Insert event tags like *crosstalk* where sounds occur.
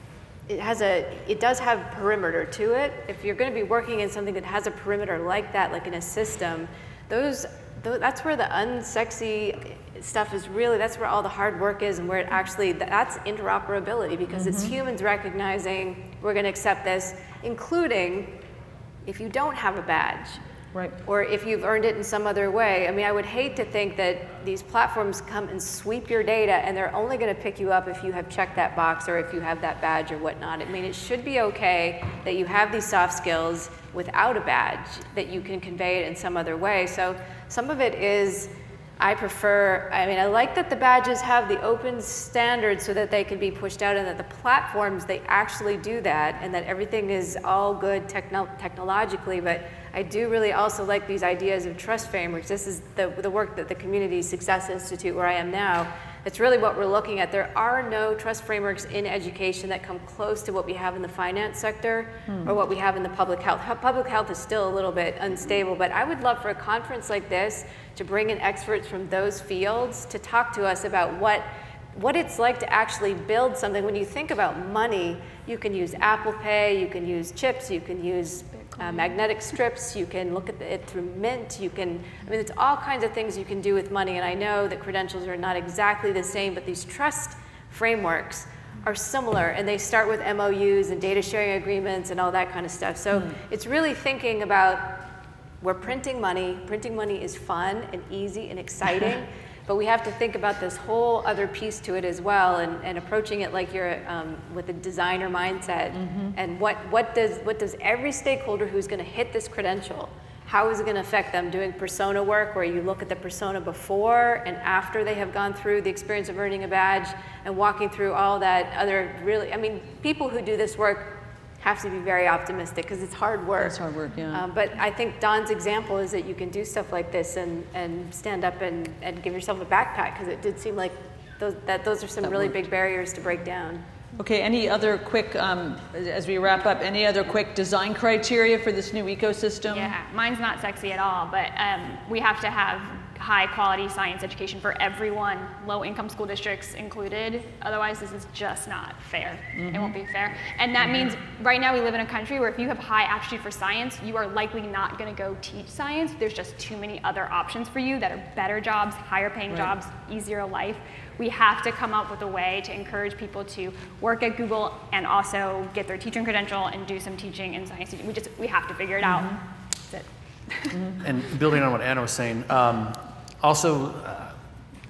it has a, it does have perimeter to it. If you're going to be working in something that has a perimeter like that, like in a system, those, that's where the unsexy stuff is really, that's where all the hard work is and where it actually, that's interoperability because mm -hmm. it's mm-hmm. humans recognizing we're going to accept this, including if you don't have a badge. Right. Or if you've earned it in some other way. I mean, I would hate to think that these platforms come and sweep your data and they're only going to pick you up if you have checked that box or if you have that badge or whatnot. I mean, it should be okay that you have these soft skills without a badge, that you can convey it in some other way. So some of it is I prefer, I mean, I like that the badges have the open standards so that they can be pushed out and that the platforms, they actually do that and that everything is all good techno technologically, but I do really also like these ideas of trust frameworks. This is the, the work that the Community Success Institute, where I am now, that's really what we're looking at. There are no trust frameworks in education that come close to what we have in the finance sector hmm. or what we have in the public health. Public health is still a little bit unstable, but I would love for a conference like this to bring in experts from those fields to talk to us about what what it's like to actually build something. When you think about money, you can use Apple Pay, you can use chips, you can use uh, magnetic strips, you can look at it through Mint, you can, I mean, it's all kinds of things you can do with money. And I know that credentials are not exactly the same, but these trust frameworks are similar and they start with MOUs and data sharing agreements and all that kind of stuff. So mm. it's really thinking about we're printing money. Printing money is fun and easy and exciting. *laughs* but we have to think about this whole other piece to it as well and, and approaching it like you're um, with a designer mindset mm -hmm. and what, what, does, what does every stakeholder who's going to hit this credential how is it going to affect them doing persona work where you look at the persona before and after they have gone through the experience of earning a badge and walking through all that other really i mean people who do this work have to be very optimistic because it's hard work. It's hard work, yeah. Um, but I think Dawn's example is that you can do stuff like this and, and stand up and, and give yourself a backpack because it did seem like those, that those are some that really worked. big barriers to break down. Okay, any other quick, um, as we wrap up, any other quick design criteria for this new ecosystem? Yeah, mine's not sexy at all, but um, we have to have high quality science education for everyone, low income school districts included. Otherwise, this is just not fair. It won't be fair. And that mm-hmm. means right now we live in a country where if you have high aptitude for science, you are likely not going to go teach science. There's just too many other options for you that are better jobs, higher paying jobs, easier life. We have to come up with a way to encourage people to work at Google and also get their teaching credential and do some teaching in science. We just we have to figure it out. Mm-hmm. That's it. Mm-hmm. And building on what Anna was saying, um, also, uh,